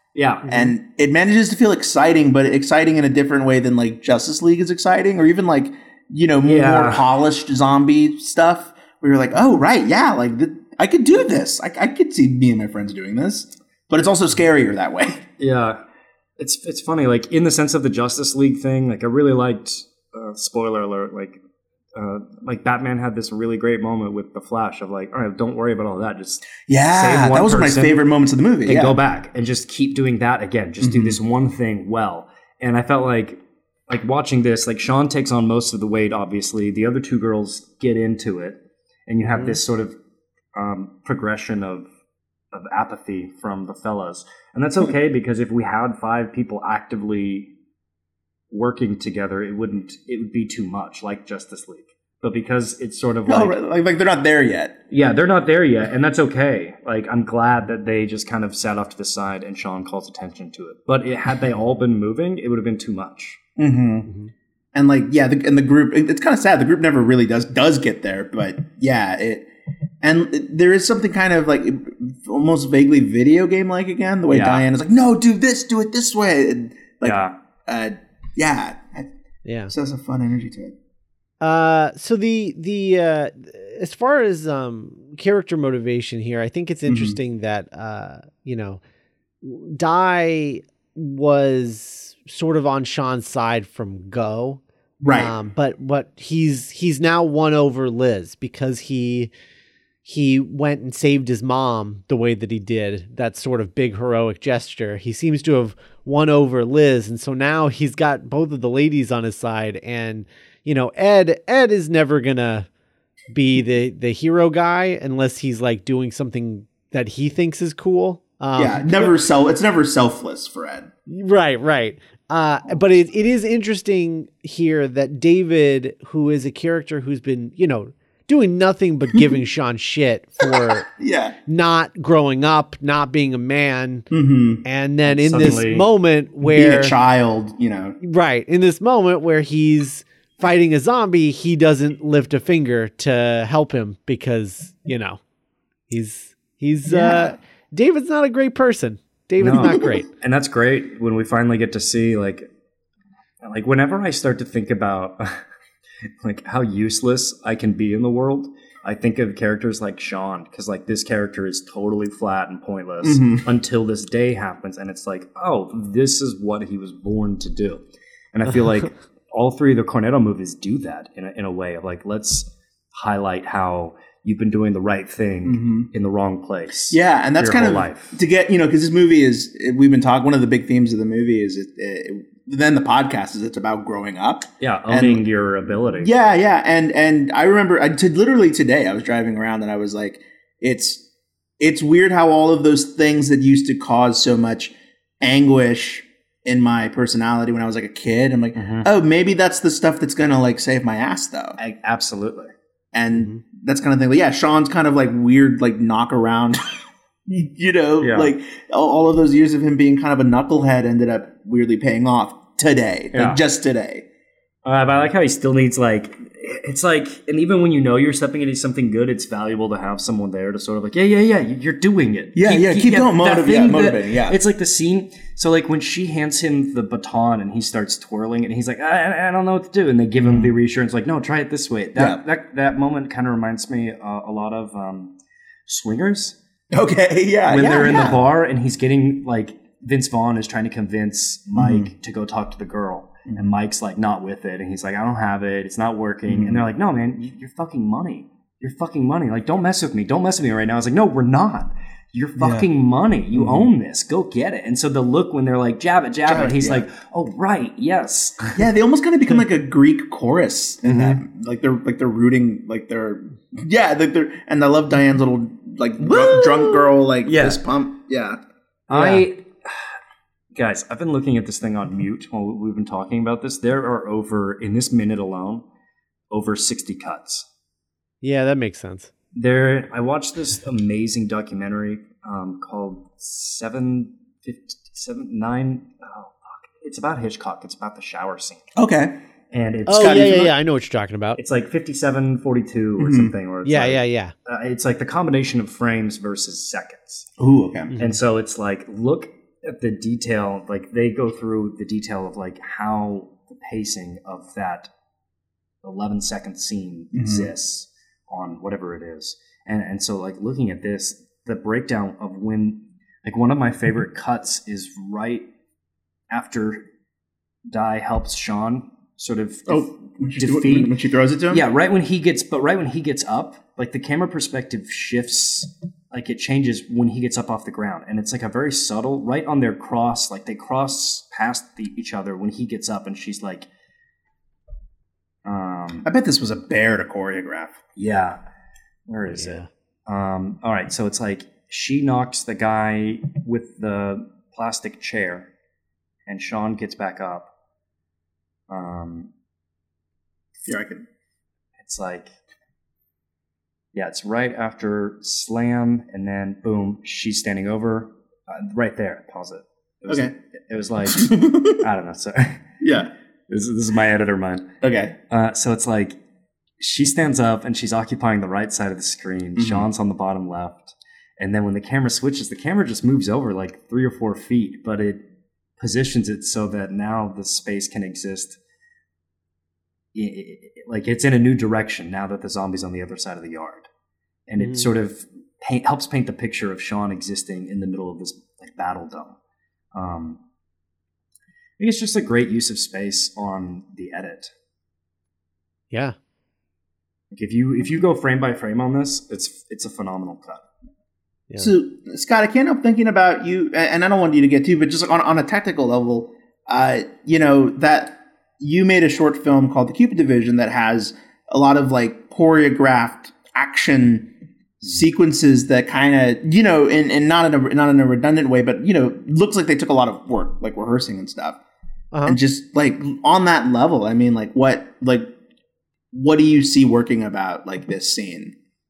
Yeah. and it manages to feel exciting, but exciting in a different way than like Justice League is exciting, or even like you know more Yeah. polished zombie stuff. Where you're like, oh right, yeah, like th- I could do this. I, I could see me and my friends doing this, but it's also scarier that way. Yeah, it's it's funny. Like in the sense of the Justice League thing, like I really liked. Uh, spoiler alert! Like, uh, like Batman had this really great moment with the Flash of like, all right, don't worry about all that. Just Yeah, Save one that was one of my person favorite moments of the movie. and yeah. go back and just keep doing that again. Just do Mhm. this one thing well. And I felt like like watching this, like Sean takes on most of the weight, obviously. The other two girls get into it, and you have Mm-hmm. Mhm. this sort of um, progression of of apathy from the fellas. And that's Hmm. okay because if we had five people actively working together, it wouldn't it would be too much, like Justice League. But because it's sort of No, like right, like, like they're not there yet. yeah, they're not there yet, and that's okay. Like, I'm glad that they just kind of sat off to the side and Sean calls attention to it. But it, had they all been moving, it would have been too much. Mm-hmm. Mhm. And like, yeah, the, and the group. it- it's kind of sad. The group never really does does get there, but yeah, it. And it- there is something kind of like almost vaguely video game like again. The way Yeah. Diane is like, "No, do this, do it this way." And like, yeah, uh, yeah, it Yeah. just has a fun energy to it. Uh, so the the uh, as far as um character motivation here, I think it's Mhm. interesting that uh you know, Die was sort of on Sean's side from go. Right. Um, but what he's he's now won over Liz because he he went and saved his mom the way that he did that sort of big heroic gesture. He seems to have won over Liz, and so now he's got both of the ladies on his side. And you know, Ed Ed is never gonna be the the hero guy unless he's like doing something that he thinks is cool. Um, yeah. Never self. It's never selfless for Ed. Right, right. Uh, but it, it is interesting here that David, who is a character who's been, you know, doing nothing but giving Sean shit for Yeah. not growing up, not being a man, Mm-hmm. and then in And this suddenly moment Being where, a child, you know. right, in this moment where he's fighting a zombie, he doesn't lift a finger to help him because you know he's he's uh, David's not a great person. David's No. not great. And that's great when we finally get to see, like, like whenever I start to think about, like, how useless I can be in the world, I think of characters like Sean, because, like, this character is totally flat and pointless Mhm. until this day happens. And it's like, oh, this is what he was born to do. And I feel like all three of the Cornetto movies do that in a, in a way of like, let's highlight how you've been doing the right thing Mm-hmm. in the wrong place. Yeah, and that's your kind of whole life. to get you know because this movie is we've been talking. One of the big themes of the movie is it, it, then the podcast is it's about growing up. Yeah. And- Owning your ability. Yeah, yeah, and and I remember I, to, literally today I was driving around and I was like, it's it's weird how all of those things that used to cause so much anguish in my personality when I was like a kid. I'm like, Mhm. oh, maybe that's the stuff that's gonna like save my ass though, I, absolutely. and Mm-hmm. Mhm. that's kind of thing. But yeah, Sean's kind of like weird, like knock around. you know, Yeah. like all, all of those years of him being kind of a knucklehead ended up weirdly paying off today, like Yeah. just today. Uh, but I like how he still needs like it's like, and even when you know you're stepping into something good, it's valuable to have someone there to sort of like, yeah, yeah, yeah, you- you're doing it. Yeah, yeah, keep going, that motiv- yeah, thing that- motivating, yeah. it's like the scene. So like when she hands him the baton and he starts twirling, and he's like, I, I- I don't know what to do, and they give him the reassurance, like, no, try it this way. That Yeah. that that moment kind of reminds me uh, a lot of um, swingers Okay, Uh, yeah, when yeah, they're in yeah. the bar and he's getting like Vince Vaughn is trying to convince Mm-hmm. Mike to go talk to the girl, and Mike's like not with it, and he's like, I don't have it, it's not working, and Mm-hmm. they're like, No, man, you, you're fucking money, you're fucking money, like don't mess with me, don't mess with me right now. I was like, No, we're not. You're fucking money. You own this. Go get it. And so the look when they're like jab it, jab, Mm-hmm. Jab it. it, He's yeah. like, oh right, yes. Yeah, they almost kind of become like a Greek chorus, Mm-hmm. in that. like they're like they're rooting, like they're yeah, like they're and I love Diane's little like drunk, drunk girl like Yeah. fist pump, yeah, I guys, I've been looking at this thing on mute while we've been talking about this. There are over in this minute alone over sixty cuts. Yeah, that makes sense. There, I watched this amazing documentary um, called Seven Fifty Seven Nine. Oh fuck! It's about Hitchcock. It's about the shower scene, okay, and it's Oh Scotty, yeah, do you yeah, know- yeah. I know what you're talking about. it's like fifty-seven forty-two or Mhm. something. Or it's Yeah, like, yeah, yeah. Uh, it's like the combination of frames versus seconds. ooh, okay, Mhm. And so it's like, look at the detail, like they go through the detail of like how the pacing of that 11 second scene Mhm. exists on whatever it is. And, and so like looking at this, the breakdown of when, like one of my favorite cuts is right after Di helps Sean sort of Oh, when she, threw- Defeat- when she throws it to him. yeah, right when he gets, but right when he gets up, like the camera perspective shifts, like it changes when he gets up off the ground, and it's like a very subtle, right on their cross, like they cross past the, each other when he gets up, and she's like, um, I bet this was a bear to choreograph. yeah, where is it? Um, all right, so it's like she knocks the guy with the plastic chair, and Sean gets back up. Um, Here I can. It's like, yeah, it's right after slam, and then boom, she's standing over, uh, right there. Pause it. it was, Okay. It was like uh, I don't know. Sorry, yeah. this, is- this is my editor mind. Okay. Uh, so it's like she stands up and she's occupying the right side of the screen. Mhm. Sean's on the bottom left, and then when the camera switches, the camera just moves over like three or four feet, but it positions it so that now the space can exist. i- i- i- Like it's in a new direction now that the zombie's on the other side of the yard, and it Mm. sort of paint, helps paint the picture of Sean existing in the middle of this like battle dome. Um, I think it's just a great use of space on the edit. Yeah. Like if you if you go frame by frame on this, it's it's a phenomenal cut. Yeah. So Scott, I can't help thinking about you, a- and I don't want you to get too, but just on on a technical level, uh, you know that you made a short film called The Cupid Division that has a lot of like choreographed action sequences that kind of you know, and and not in a not in a redundant way, but you know, looks like they took a lot of work, like rehearsing and stuff. Uh-huh. and just like on that level i mean like what like what do you see working about like this scene